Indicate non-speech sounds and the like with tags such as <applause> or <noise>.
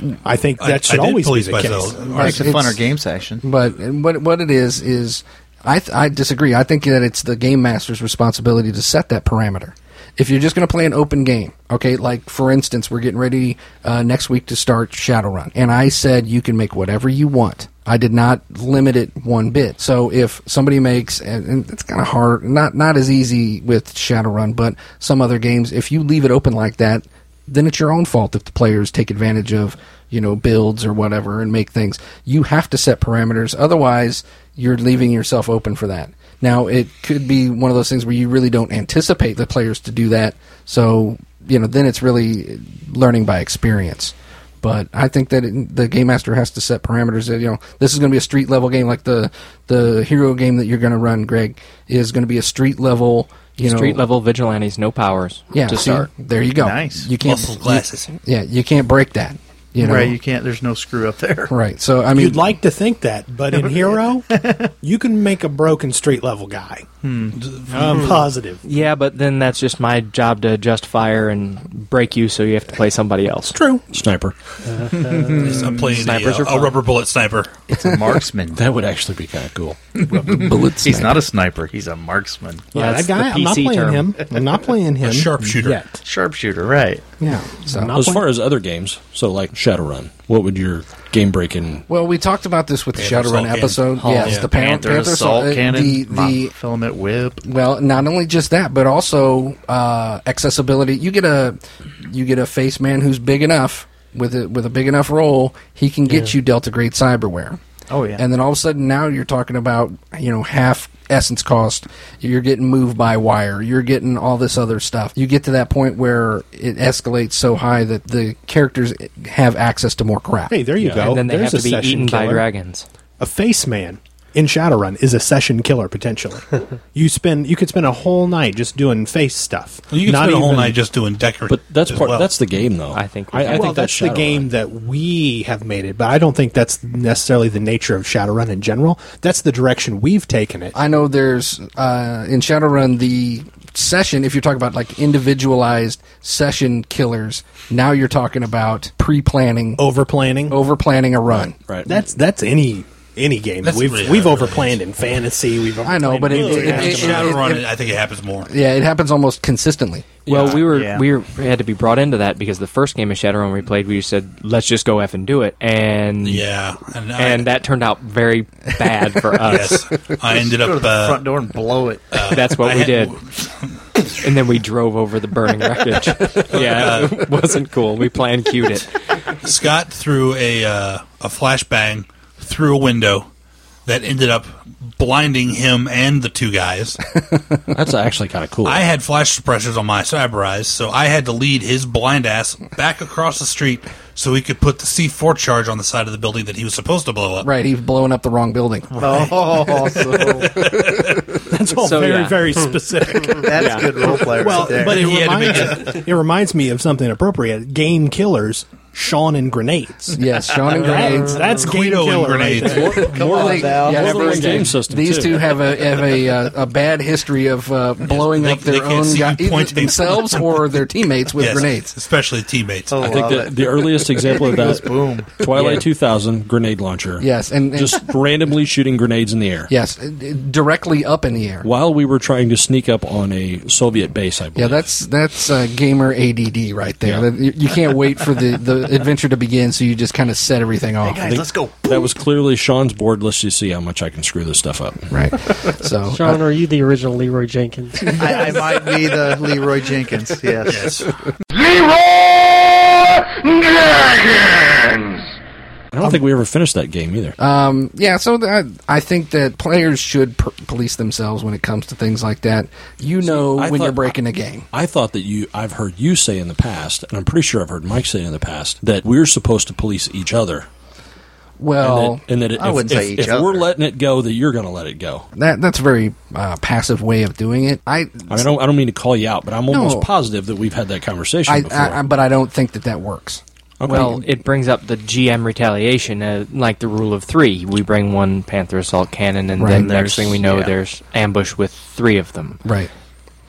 I think I- that I should did always be police the case. myself. Makes a it's- funner game session. But what what it is is I th- I disagree. I think that it's the game master's responsibility to set that parameter. If you're just going to play an open game, okay, like for instance, we're getting ready uh, next week to start Shadowrun, and I said you can make whatever you want. I did not limit it one bit. So if somebody makes, and, and it's kind of hard, not not as easy with Shadowrun, but some other games, if you leave it open like that, then it's your own fault if the players take advantage of you know builds or whatever and make things you have to set parameters otherwise you're leaving yourself open for that now it could be one of those things where you really don't anticipate the players to do that so you know then it's really learning by experience but I think that it, the game master has to set parameters. That you know, this is going to be a street level game, like the the hero game that you're going to run. Greg is going to be a street level, you know, Street level vigilantes, no powers. Yeah, to see? start. there you go. Nice. You can't Muscle glasses. yeah, you can't break that. You know, Right, you can't. There's no screw up there. right. So I mean, You'd like to think that, <laughs> but in Hero, you can make a broken street level guy. Hmm. I'm positive. Yeah, but then that's just my job to adjust fire and break you, so you have to play somebody else. True. Sniper. I'm playing the, Snipers are uh, a fun. rubber bullet sniper. It's <laughs> a marksman. That would actually be kind of cool. bullets. He's not a sniper. He's a marksman. Yeah, that that's guy. the I'm not PC playing term. him. I'm not playing <laughs> him. sharpshooter. Yet. Sharpshooter, right? Yeah. So- I'm not As playing- far as other games, so like Shadowrun, what would your game breaking? Well, we talked about this with the Panther assault Shadowrun cannon. episode. Oh, yes, yeah. the Pan- Panther, assault assault- uh, cannon, The, the filament whip. well, not only just that, but also uh, accessibility. You get a you get a face man who's big enough with a with a big enough role, he can get you Delta grade cyberware. Oh yeah. And then all of a sudden now you're talking about, you know, half essence cost. You're getting moved by wire. You're getting all this other stuff. You get to that point where it escalates so high that the characters have access to more crap. Hey, there you go. and then they Oh, There's have to a be session eaten by killer. dragons. A face man in Shadowrun is a session killer <laughs> potentially. you spend you could spend a whole night just doing face stuff. Well, you can Not spend a whole even- night just doing decorative. But that's as part. well. That's the game, though. I think we I, can. I well, think that's, that's, Shadowrun. the game that we have made it, but I don't think that's necessarily the nature of Shadowrun in general. That's the direction we've taken it. I know there's uh, in Shadowrun the session. If you're talking about like individualized session killers, now you're talking about pre-planning, Oh. Over planning. over planning a run. Right. That's that's any any game. That's we've really we've how it really overplanned in fantasy. We've I know, overplanned but it- in it- games. it- it- Shadowrun, I think it happens more. Yeah, it happens almost consistently. Well, we were Yeah. we were, we had to be brought into that because the first game of Shadowrun we played, we said let's just go f and do it, and Yeah, and, I- and that turned out very bad for us. yes, <laughs> I ended Go to up. the Uh, front door and blow it. That's what I we had- did, and then we drove over the burning wreckage. yeah, <laughs> it wasn't cool. We plan queued it. Scott threw a uh, a flashbang through a window that ended up blinding him and the two guys. That's actually kind of cool. I had flash suppressors on my cyber eyes, so I had to lead his blind ass back across the street so he could put the C4 charge on the side of the building that he was supposed to blow up. Right, he's blowing up the wrong <laughs> building. Oh, That's all So, very yeah. very <laughs> specific. that's good role play. Well, right there. but <laughs> it Hmm. He had to reminds, it reminds me of something appropriate. Game killers Sean and grenades. Yes, Sean and That's, grenades. that's game Guido and killer right grenades. there. More They- like now. yeah, More these- than game system, These too. two have a have a, uh, a bad history of uh, blowing they- up their they can't own see guy, you either pointing. themselves or their teammates with <laughs> Yes, grenades. especially teammates. Oh, I think wow, that the earliest example of goes that boom. Twilight 2000 grenade launcher. Yes, and, and <laughs> Just randomly shooting grenades in the air. yes, uh, directly up in the air. While we were trying to sneak up on a Soviet base, I believe. Yeah, that's that's uh, gamer ADD right there. That- You, you can't wait for the, the adventure to begin, so you just kind of set everything off. Guys, let's go. That was clearly Sean's board. Let's just see how much I can screw this stuff up. Right. <laughs> So Sean, are you the original Leroy <laughs> Jenkins? I, I might be the Leroy Jenkins. Yes. I don't think we ever finished that game either. Um, yeah, so th- I I think that players should per- police themselves when it comes to things like that. You know I when you're thought- breaking a game. I thought that you, I've heard you say in the past, and I'm pretty sure I've heard Mike say in the past, that we're supposed to police each other. Well, and that, and that I if, wouldn't if, say each if we're other. letting it go, that you're going to let it go. that that's a very uh, passive way of doing it. I I, mean, I, don't, I don't mean to call you out, but I'm almost No. positive that we've had that conversation I, before. I, I- but I don't think that that works. Okay. Well, it brings up the GM retaliation, uh, like the rule of three. We bring one Panther assault cannon, and Right. then And next thing we know, there's ambush with three of them. Right.